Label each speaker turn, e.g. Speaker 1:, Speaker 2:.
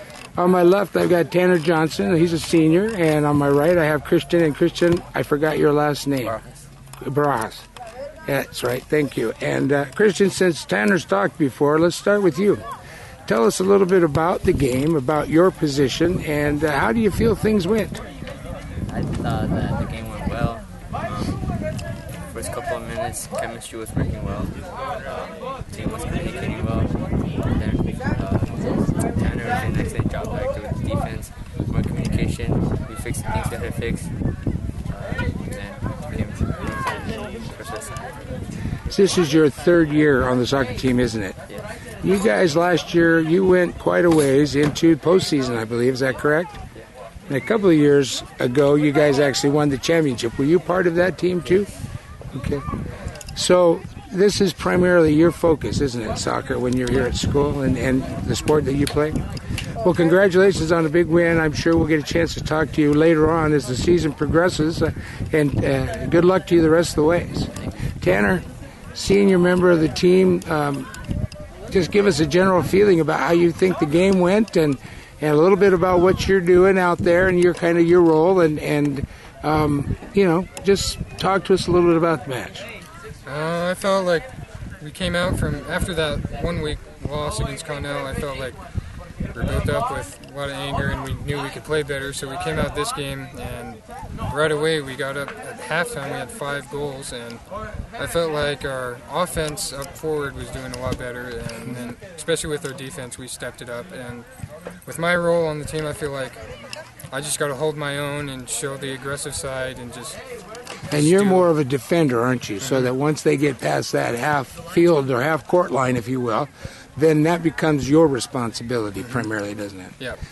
Speaker 1: On my left, I've got Tanner Johnson. He's a senior. And on my right, I have Christian. And Christian, I forgot your last name. Bras. That's right. Thank you. And uh, Christian, since Tanner's talked before, let's start with you. Tell us a little bit about the game, about your position, and uh, how do you feel things went?
Speaker 2: I thought that the game went well. Um, first couple of minutes, chemistry was working well. Um, team was communicating well. And then uh, Tanner was doing an excellent job back there with the defense, more communication. We fixed the things we had to fix. Uh, and became first uh,
Speaker 1: This is your third year on the soccer team, isn't it? You guys last year, you went quite a ways into postseason, I believe. Is that correct?
Speaker 2: Yeah.
Speaker 1: And a couple of years ago, you guys actually won the championship. Were you part of that team too? Okay. So this is primarily your focus, isn't it, soccer, when you're here at school and, and the sport that you play? Well, congratulations on a big win. I'm sure we'll get a chance to talk to you later on as the season progresses. Uh, and uh, good luck to you the rest of the ways. Tanner, senior member of the team, um, just give us a general feeling about how you think the game went and, and a little bit about what you're doing out there and your kind of your role and, and um, you know, just talk to us a little bit about the match.
Speaker 3: Uh, I felt like we came out from after that one week loss against Connell. I felt like we were built up with a lot of anger, and we knew we could play better. So we came out this game, and right away we got up at halftime. We had five goals, and I felt like our offense up forward was doing a lot better, and then especially with our defense, we stepped it up. And with my role on the team, I feel like I just got to hold my own and show the aggressive side and just
Speaker 1: And you're more of a defender, aren't you? So mm-hmm. that once they get past that half field or half court line, if you will, then that becomes your responsibility mm-hmm. primarily, doesn't it?
Speaker 3: yeah.